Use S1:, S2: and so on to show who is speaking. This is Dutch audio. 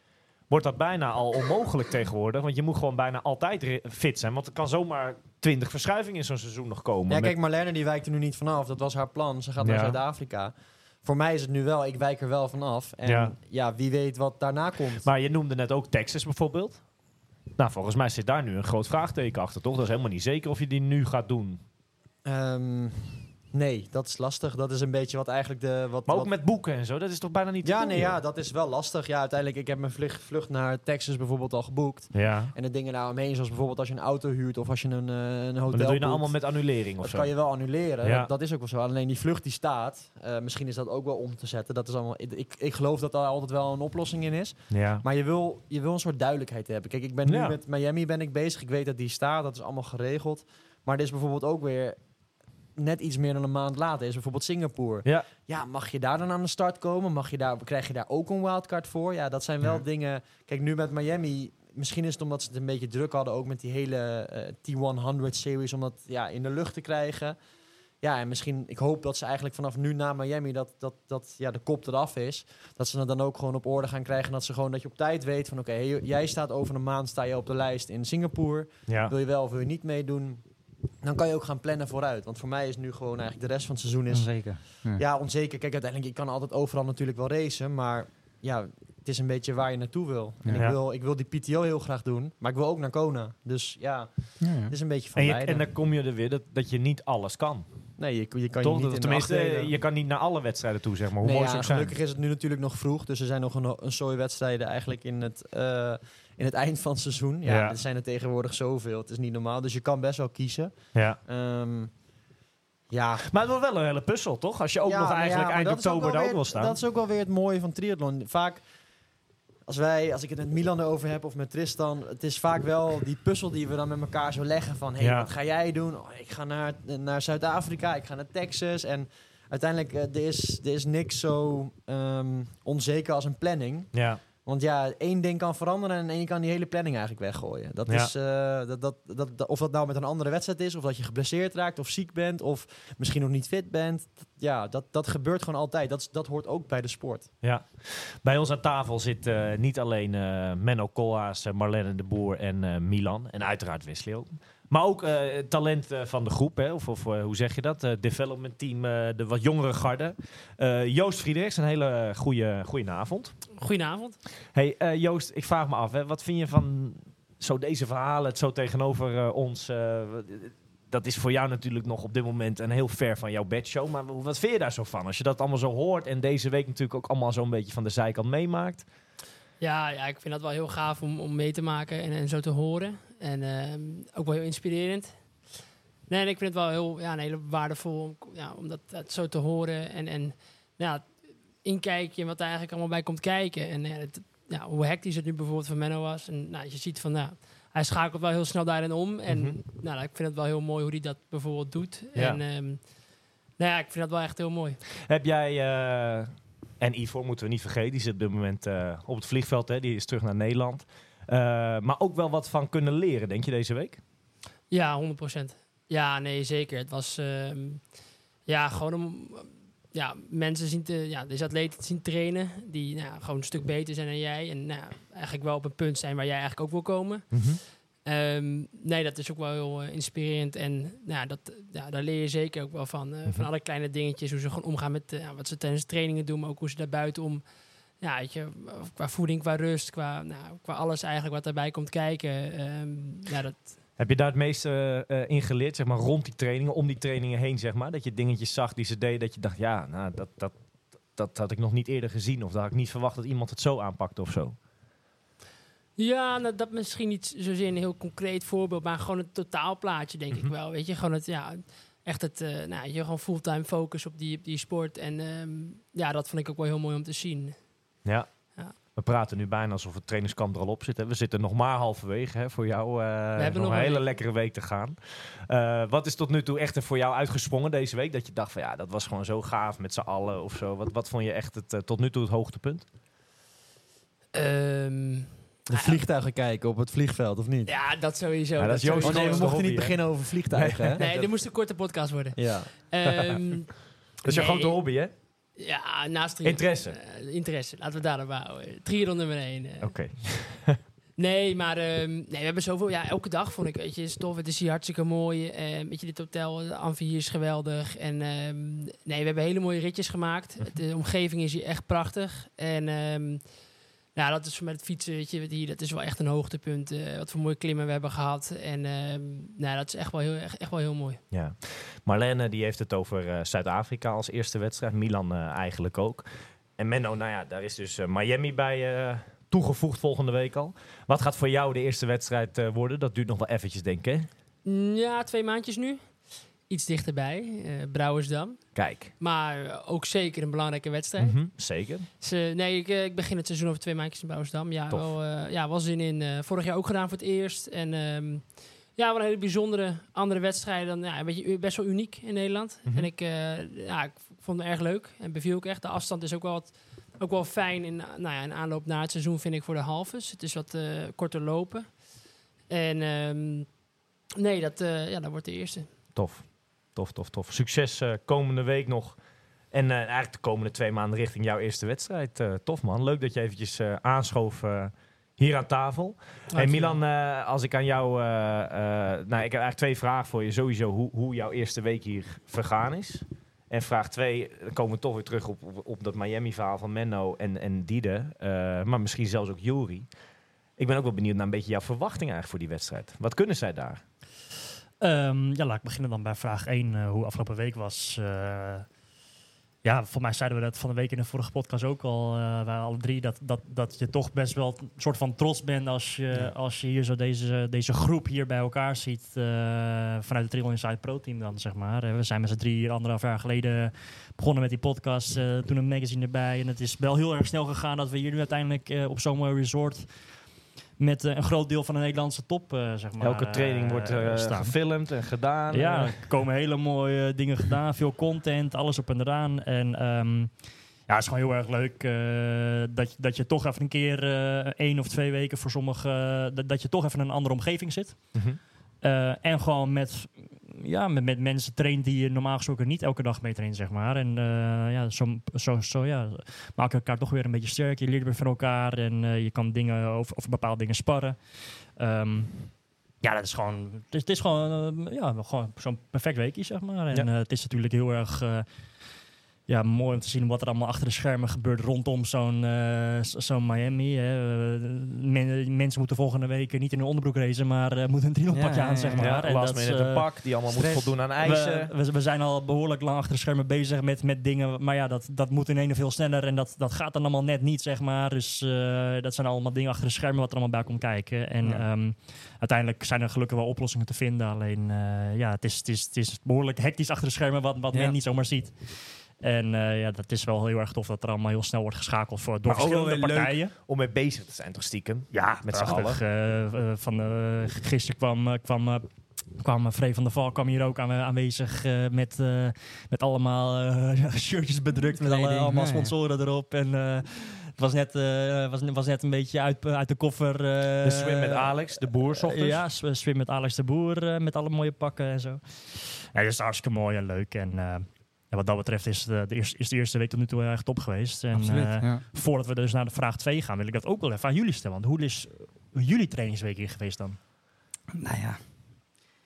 S1: Wordt dat bijna al onmogelijk tegenwoordig, want je moet gewoon bijna altijd fit zijn. Want er kan zomaar 20 verschuivingen in zo'n seizoen nog komen.
S2: Ja, kijk, Marlene die wijkt er nu niet vanaf. Dat was haar plan. Ze gaat
S1: Ja.
S2: naar Zuid-Afrika. Voor mij is het nu wel, ik wijk er wel vanaf. En
S1: Ja.
S2: ja, wie weet wat daarna komt.
S1: Maar je noemde net ook Texas bijvoorbeeld. Nou, volgens mij zit daar nu een groot vraagteken achter, toch? Dat is helemaal niet zeker of je die nu gaat doen.
S2: Ehm, nee, dat is lastig. Dat is een beetje wat eigenlijk de... Wat,
S1: Maar ook
S2: wat-
S1: met boeken en zo, dat is toch bijna niet te
S2: Ja,
S1: doen,
S2: nee,
S1: joh?
S2: ja, dat is wel lastig. Ja, uiteindelijk, ik heb mijn vlucht, vlucht naar Texas bijvoorbeeld al geboekt.
S1: Ja.
S2: En de dingen daaromheen, zoals bijvoorbeeld als je een auto huurt of als je een, eh, een hotel
S1: Maar dat doe je nou allemaal met annulering of
S2: Dat
S1: zo?
S2: kan je wel annuleren.
S1: Ja.
S2: Dat, dat is ook wel zo. Alleen die vlucht die staat, eh, misschien is dat ook wel om te zetten. Dat is allemaal, ik, ik, ik geloof dat daar altijd wel een oplossing in is.
S1: Ja.
S2: Maar je wil, je wil een soort duidelijkheid hebben. Kijk, ik ben nu
S1: Ja.
S2: met Miami ben ik bezig. Ik weet dat die staat, dat is allemaal geregeld. Maar er is bijvoorbeeld ook weer net iets meer dan een maand later is bijvoorbeeld Singapore.
S1: Ja.
S2: Ja, mag je daar dan aan de start komen? Mag je daar, krijg je daar ook een wildcard voor? Ja, dat zijn wel
S1: Ja.
S2: dingen. Kijk, nu met Miami. Misschien is het omdat ze het een beetje druk hadden, ook met die hele eh, T100-series, om dat ja, in de lucht te krijgen. Ja, en misschien, ik hoop dat ze eigenlijk vanaf nu na Miami, dat, dat, dat ja, de kop eraf is. Dat ze het dan ook gewoon op orde gaan krijgen. Dat ze gewoon, dat je op tijd weet van, oké, jij staat over een maand, sta je op de lijst in Singapore.
S1: Ja.
S2: Wil je wel of wil je niet meedoen? Dan kan je ook gaan plannen vooruit. Want voor mij is nu gewoon eigenlijk de rest van het seizoen is
S3: Zeker.
S2: ja, onzeker. Kijk, uiteindelijk, je kan altijd overal natuurlijk wel racen, maar ja, het is een beetje waar je naartoe wil. En
S1: Ja.
S2: ik, wil ik wil die PTO heel graag doen, maar ik wil ook naar Kona. Dus ja, het is een beetje van
S1: En, je,
S2: beide.
S1: en dan kom je er weer dat, dat je niet alles kan.
S2: nee, je, je kan
S1: Toch?
S2: je niet
S1: tenminste, je kan niet naar alle wedstrijden toe, zeg maar. Hoe
S2: nee,
S1: mooi
S2: ja,
S1: ze ook zijn.
S2: gelukkig is het nu natuurlijk nog vroeg, dus er zijn nog een, een soort wedstrijden eigenlijk in het, eh, in het eind van het seizoen. Ja,
S1: Ja.
S2: er zijn er tegenwoordig zoveel, het is niet normaal. Dus je kan best wel kiezen.
S1: Ja.
S2: Ehm, ja,
S1: Maar het wordt wel een hele puzzel, toch? Als je ook
S2: Ja,
S1: nog eigenlijk
S2: ja,
S1: eind oktober daar ook wil staan.
S2: Dat is ook wel weer het mooie van triathlon. Vaak, als, wij, als ik het met Milan erover heb of met Tristan, het is vaak wel die puzzel die we dan met elkaar zo leggen van, hey, wat ga jij doen? Oh, ik ga naar, naar Zuid-Afrika, ik ga naar Texas. En uiteindelijk, eh, er, is, er is niks zo ehm, onzeker als een planning.
S1: Ja.
S2: Want ja, één ding kan veranderen en je kan die hele planning eigenlijk weggooien. Dat
S1: Ja.
S2: is, eh, dat, dat, dat, dat- of dat nou met een andere wedstrijd is, of dat je geblesseerd raakt, of ziek bent, of misschien nog niet fit bent. Dat- ja, dat, dat gebeurt gewoon altijd. Dat, is- dat hoort ook bij de sport.
S1: Ja. Bij ons aan tafel zit eh, niet alleen eh, Menno Koolhaas, Marlene de Boer en Milan. En uiteraard Wesley ook. Maar ook eh, talent eh, van de groep, hè? of, of eh, hoe zeg je dat? Development team, de wat jongere garde. Joost Friedrichs, een hele goede, goede avond.
S4: Goedenavond.
S1: Hey Joost, ik vraag me af, hè, wat vind je van zo deze verhalen, het zo tegenover ons? dat is voor jou natuurlijk nog op dit moment een heel ver van jouw bedshow. Maar wat vind je daar zo van? Als je dat allemaal zo hoort en deze week natuurlijk ook allemaal zo'n beetje van de zijkant meemaakt.
S4: Ja, ja, ik vind dat wel heel gaaf om, om mee te maken en, en zo te horen. En ehm, ook wel heel inspirerend. Nee, en ik vind het wel heel, ja, een hele waardevol om, ja, om dat, dat zo te horen. En, en ja, inkijken in wat er eigenlijk allemaal bij komt kijken. En eh, het, ja, hoe hectisch het nu bijvoorbeeld van Menno was. En nou, je ziet van, nou, hij schakelt wel heel snel daarin om. En
S1: Mhm.
S4: nou, ik vind het wel heel mooi hoe hij dat bijvoorbeeld doet.
S1: Ja.
S4: En ehm, nou ja, ik vind dat wel echt heel mooi.
S1: Heb jij, eh, en Ivor moeten we niet vergeten, die zit op dit moment eh, op het vliegveld, hè, die is terug naar Nederland. Eh, maar ook wel wat van kunnen leren, denk je, deze week?
S4: Ja, 100%. Ja, nee, zeker. Het was ehm, ja, gewoon om ja, mensen zien te, ja, deze atleten te zien trainen die nou, gewoon een stuk beter zijn dan jij. En nou, eigenlijk wel op een punt zijn waar jij eigenlijk ook wil komen. Ehm, nee, dat is ook wel heel eh, inspirerend. En nou, ja, dat, ja, daar leer je zeker ook wel van. eh,
S1: Mhm.
S4: Van alle kleine dingetjes, hoe ze gewoon omgaan met eh, ja, wat ze tijdens trainingen doen, maar ook hoe ze daar buitenom. Ja, weet je, qua voeding, qua rust, qua, nou, qua alles eigenlijk wat daarbij komt kijken. Ehm, ja, dat,
S1: Heb je daar het meeste in geleerd, zeg maar, rond die trainingen, om die trainingen heen, zeg maar? Dat je dingetjes zag die ze deden, dat je dacht, ja, nou, dat, dat, dat had ik nog niet eerder gezien. Of dat had ik niet verwacht dat iemand het zo aanpakte of zo.
S4: Ja, nou, dat misschien niet zozeer een heel concreet voorbeeld, maar gewoon het totaalplaatje, denk
S1: Mhm.
S4: ik wel. Weet je, gewoon het, ja, echt het, eh, nou, je gewoon fulltime focus op die, op die sport. En ehm, ja, dat vond ik ook wel heel mooi om te zien.
S1: Ja.
S4: Ja.
S1: We praten nu bijna alsof het trainingskamp er al op zit. Hè. We zitten nog maar halverwege hè, voor jou. eh
S4: hebben
S1: nog
S4: nog
S1: een hele
S4: week.
S1: lekkere week te gaan. Eh, wat is tot nu toe echt er voor jou uitgesprongen deze week? Dat je dacht van ja, dat was gewoon zo gaaf met z'n allen of zo. Wat, wat vond je echt het, tot nu toe het hoogtepunt?
S4: Ehm,
S2: De vliegtuigen kijken op het vliegveld, of niet?
S4: ja, dat sowieso.
S1: Ja, dat is
S2: Oh nee, we mochten niet beginnen over vliegtuigen, hè?
S4: Nee, dit moest een korte podcast worden.
S2: Ja.
S4: Ehm,
S1: Dat is je
S4: Nee.
S1: grote hobby, hè?
S4: ja, naast triathlon.
S1: Interesse.
S4: Eh, interesse, laten we het daarop houden. Triathlon nummer één. eh.
S1: Oké.
S4: Nee, maar ehm, nee, we hebben zoveel. Ja, elke dag vond ik, weet je, is tof. Het is hier hartstikke mooi. Eh, weet je, dit hotel, de Amfi hier is geweldig. En ehm, nee, we hebben hele mooie ritjes gemaakt. De omgeving is hier echt prachtig. En Ja, dat is met het fietsen, weet je, hier, dat is wel echt een hoogtepunt. eh, wat voor mooie klimmen we hebben gehad. En ehm, nou, dat is echt wel heel, echt, echt wel heel mooi.
S1: Ja. Marlene die heeft het over eh, Zuid-Afrika als eerste wedstrijd. Milan eh, eigenlijk ook. En Menno, nou ja, daar is dus Miami bij toegevoegd volgende week al. Wat gaat voor jou de eerste wedstrijd worden? Dat duurt nog wel eventjes, denk ik. hè?
S4: Mm, Ja, twee maandjes nu. Iets dichterbij, eh Brouwersdam.
S1: Kijk.
S4: Maar ook zeker een belangrijke wedstrijd.
S1: Mhm, Zeker.
S4: Dus, nee, ik, eh, ik begin het seizoen over twee maandjes in Brouwersdam. Ja,
S1: Tof.
S4: wel, eh, ja, was zin in. vorig jaar ook gedaan voor het eerst. En ehm, ja, wel een hele bijzondere andere wedstrijden. Dan, ja, een beetje, best wel uniek in Nederland.
S1: Mhm.
S4: En ik, ja, ik vond het erg leuk en beviel ook echt. De afstand is ook wel, wat, ook wel fijn in, nou ja, in aanloop naar het seizoen, vind ik, voor de halves. Het is wat korter lopen. En ehm, nee, dat, ja, dat wordt de eerste.
S1: Tof. Tof, tof, tof. Succes eh, komende week nog. En eh, eigenlijk de komende twee maanden richting jouw eerste wedstrijd. Eh, tof man. Leuk dat je eventjes aanschoof hier aan tafel. Hey Milan, als ik aan jou... nou, ik heb eigenlijk twee vragen voor je. Sowieso hoe, hoe jouw eerste week hier vergaan is. En vraag twee, dan komen we toch weer terug op, op, op dat Miami-verhaal van Menno en, en Diede. maar misschien zelfs ook Juri. Ik ben ook wel benieuwd naar een beetje jouw verwachting eigenlijk voor die wedstrijd. Wat kunnen zij daar?
S5: Ehm, ja, laat ik beginnen dan bij vraag 1, eh, hoe afgelopen week was. Eh, ja, voor mij zeiden we dat van de week in de vorige podcast ook al, eh wij alle drie, dat, dat, dat je toch best wel een soort van trots bent als je,
S1: Ja.
S5: als je hier zo deze, deze groep hier bij elkaar ziet vanuit het Trial Inside Pro Team dan, zeg maar. We zijn met z'n drie hier anderhalf jaar geleden begonnen met die podcast, toen een magazine erbij en het is wel heel erg snel gegaan dat we hier nu uiteindelijk op zo'n mooi resort met eh, een groot deel van de Nederlandse top, eh, zeg maar.
S1: Elke training
S5: eh,
S1: wordt gefilmd en gedaan.
S5: Ja, er komen hele mooie dingen gedaan, veel content, alles op en eraan. En ehm, ja, het is gewoon heel erg leuk dat, je- dat je toch even een keer eh één of twee weken voor sommigen, dat, dat je toch even in een andere omgeving zit.
S1: mhm.
S5: Eh, en gewoon met, ja, met, met mensen traint die je normaal gesproken niet elke dag mee traint, zeg maar. En eh, ja, zo, zo, zo ja, maak je elkaar toch weer een beetje sterk. Je leert weer van elkaar en eh, je kan dingen over, over bepaalde dingen sparren. Ehm, ja, dat is gewoon, het is, het is gewoon, ja, gewoon zo'n perfect weekje, zeg maar. En
S1: Ja.
S5: het is natuurlijk heel erg... ja, mooi om te zien wat er allemaal achter de schermen gebeurt rondom zo'n eh, zo'n Miami. Hè. Eh, men- mensen moeten volgende week niet in hun onderbroek racen, maar eh, moeten een triompakje
S3: Ja,
S5: aan, zeg maar.
S1: Ja,
S5: En
S1: last
S5: dat is,
S1: minute een pak die allemaal moet
S3: stress.
S1: voldoen aan eisen.
S5: we, we, we zijn al behoorlijk lang achter de schermen bezig met, met dingen. Maar ja, dat, dat moet in ene veel sneller. En dat, dat gaat dan allemaal net niet, zeg maar. Dus dat zijn allemaal dingen achter de schermen wat er allemaal bij komt kijken. En
S1: Ja.
S5: ehm, uiteindelijk zijn er gelukkig wel oplossingen te vinden. Alleen, ja, het is, het, is, het is behoorlijk hectisch achter de schermen wat, wat men niet zomaar ziet. En eh, ja, dat is wel heel erg tof dat er allemaal heel snel wordt geschakeld voor, door
S1: Maar ook wel
S5: verschillende partijen.
S1: Om mee bezig te zijn, toch stiekem?
S5: Ja,
S1: met z'n.
S5: Eh, eh, van, eh, gisteren kwam, kwam, kwam Free van der Val kwam hier ook aan, aanwezig eh, met, eh, met allemaal eh, shirtjes bedrukt met alle, allemaal
S3: ja.
S5: sponsoren erop. En eh, het was net, eh, was, was net een beetje uit, uit de koffer. eh,
S1: De swim met Alex, de boer, ochtends.
S5: ja, sw- swim met Alex de Boer met alle mooie pakken en zo. Ja, dat is hartstikke mooi en leuk. En eh, wat dat betreft is de, de eerste, is de eerste week tot nu toe echt top geweest. En,
S3: Absoluut.
S5: eh,
S3: ja.
S5: Voordat we dus naar de vraag 2 gaan, wil ik dat ook wel even aan jullie stellen. Want hoe is jullie trainingsweek hier geweest dan?
S3: Nou ja,